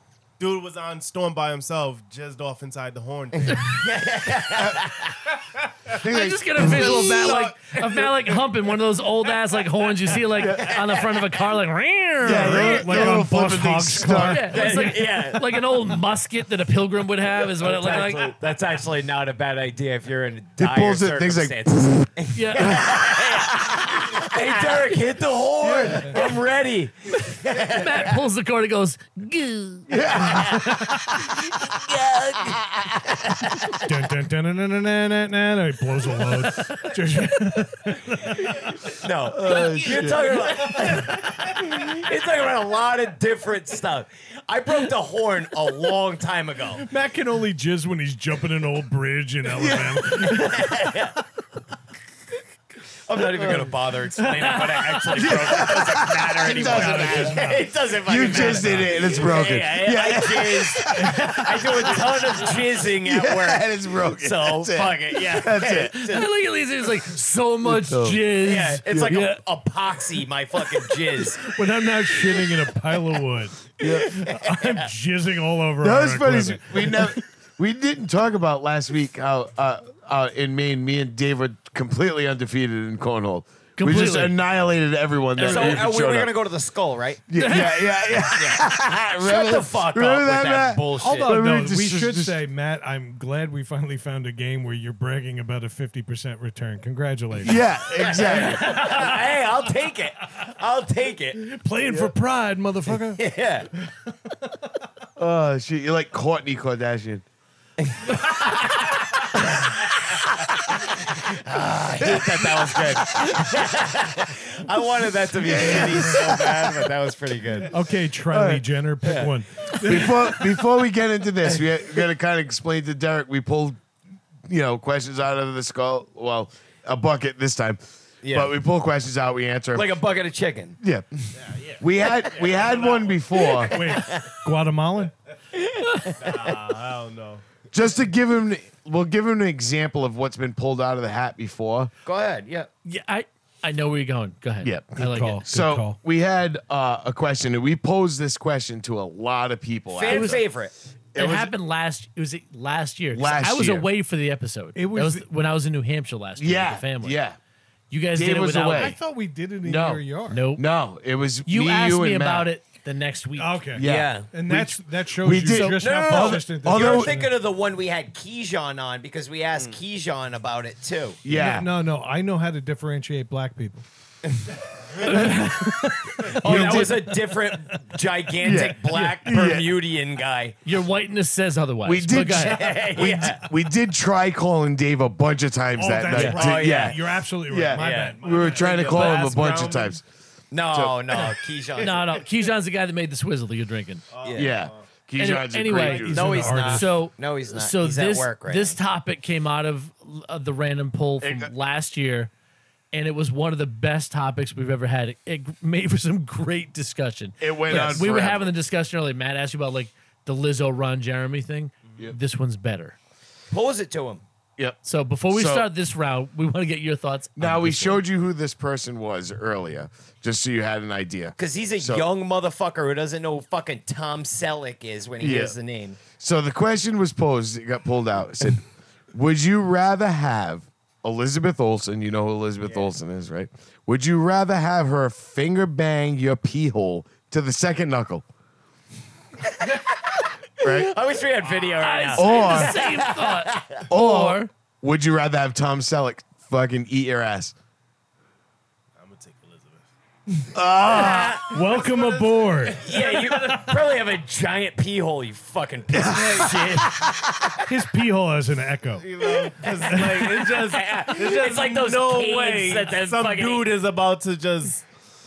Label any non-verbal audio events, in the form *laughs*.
Dude was on storm by himself, jizzed off inside the horn. *laughs* thing. I just get a visual of Matt like *laughs* of Matt like humping one of those old ass like horns you see like on the front of a car *laughs* like Yeah, yeah, the- Like the on little Bush flipping thing Hog's stuck. car. it's like, Yeah. like an old musket that a pilgrim would have is what it That's, looked like actually, that's actually not a bad idea if you're in dire It pulls it. Things like circumstances. *laughs* yeah hey, Derek, hit the horn. I'm ready. Matt pulls the cord and goes goo Dun, dun, dun, dun, dun, dun, dun, dun, dun, and It blows a load. *laughs* Just- No, Oh, you're talking about. you're talking about *laughs* a lot of different stuff. I broke the horn a long time ago. Matt can only jizz when he's jumping an old bridge in Alabama. I'm not even gonna bother explaining what I actually broke. It doesn't matter anymore. doesn't *laughs* matter. *laughs* It doesn't fucking You matter. just did it and it's broken. Yeah, yeah, I jizz. I do a ton of jizzing at work. *laughs* And it's broken. So *laughs* That's it. fuck it. Yeah, That's it. I look at Lisa it's like so much jizz Yeah, it's like A, epoxy. My fucking jizz. when I'm not shitting in a pile of wood, I'm jizzing all over. That our was funny. equipment. We never, *laughs* we didn't talk about last week how uh, uh, in Maine, me and Dave were completely undefeated in cornhole. We just Completely. annihilated everyone. That So even uh, we, showed we're up. gonna go to the skull, right? Yeah, *laughs* yeah, yeah. *laughs* yeah. Shut the fuck up with remember that, that, Matt? bullshit. Hold on, Let me no, just- we should just- say, Matt, I'm glad we finally found a game where you're bragging about a 50% return. Congratulations. Yeah, exactly. *laughs* *laughs* hey, I'll take it. I'll take it. *laughs* Playing for pride, motherfucker. Yeah. oh shit, you're like Courtney Kardashian. hate that that was good. I wanted that to be shitty so bad, but that was pretty good. okay, Charlie Jenner, pick one. Before before we get into this, we we got to kind of explain to Derek. We pulled, you know, questions out of the skull. Well, a bucket this time. Yeah. But we pull questions out. We answer. 'em. Like a bucket of chicken. yeah. We had we had *laughs* one before. Wait, Guatemalan? I don't know. Just to give him, we'll give him an example of what's been pulled out of the hat before. Go ahead. Yeah. yeah I I know where you're going go ahead Yeah. I like Call. it so call. we had uh, a question, and we posed this question to a lot of people. Fan after. favorite. It, was- happened last. It was last year. 'Cause Last I was year. away for the episode. It It was was, the- when I was in New Hampshire last year. yeah, with the family. yeah. you guys Dave did it was without away. I me. thought we did it in No. your yard. Nope. No, it was You me, asked me, and Matt. about it the next week. Okay. Yeah. And that's, that shows we you did- just No, how no, no. persistent this Although- You're person is. thinking of the one we had Keyshawn on because we asked Keyshawn about it too. Yeah, No, no, no, I know how to differentiate black people. Oh, that was a different gigantic black Bermudian guy. *laughs* Your whiteness says otherwise. we but did. go *laughs* ahead. Yeah. We, d- we did try calling Dave a bunch of times that that's night. right. too. Oh, yeah, You're absolutely right. yeah. My Yeah. bad. My we were trying to call him a Last bunch of round. times. No, no, Keyshawn. No, no. Keyshawn's the guy that made the swizzle that you're drinking. Yeah. Yeah, Keyshawn's a anyway, great dude. No, Uh-huh. he's an he's not. artist. So No, he's not. So He's at this work right this now. topic came out of uh, the random poll from last year, and it was one of the best topics we've ever had. It, it made for some great discussion. It went Like, on We were forever. having the discussion earlier. Matt asked you about like the Lizzo Ron Jeremy thing. This one's better. Pose it to him. Yep. So before we So- start this route, we want to get your thoughts. on Now we this showed you who this person was earlier, just so you had an idea. Because he's a So- young motherfucker who doesn't know who fucking Tom Selleck is when he Yeah. hears the name. So the question was posed, it got pulled out. It said, *laughs* Would you rather have Elizabeth Olsen? You know who Elizabeth Olsen is, right? Would you rather have her finger bang your pee hole to the second knuckle? right? I wish we had video right now. Or, one. Same thought. *laughs* or would you rather have Tom Selleck fucking eat your ass? I'm gonna take Elizabeth. Welcome aboard. Yeah, you probably have a giant pee hole, you fucking piece of shit. His pee hole has an *laughs* echo. You know, 'cause, like *laughs* it's just It's, like those no kids way that that some fucking e- dude is about to just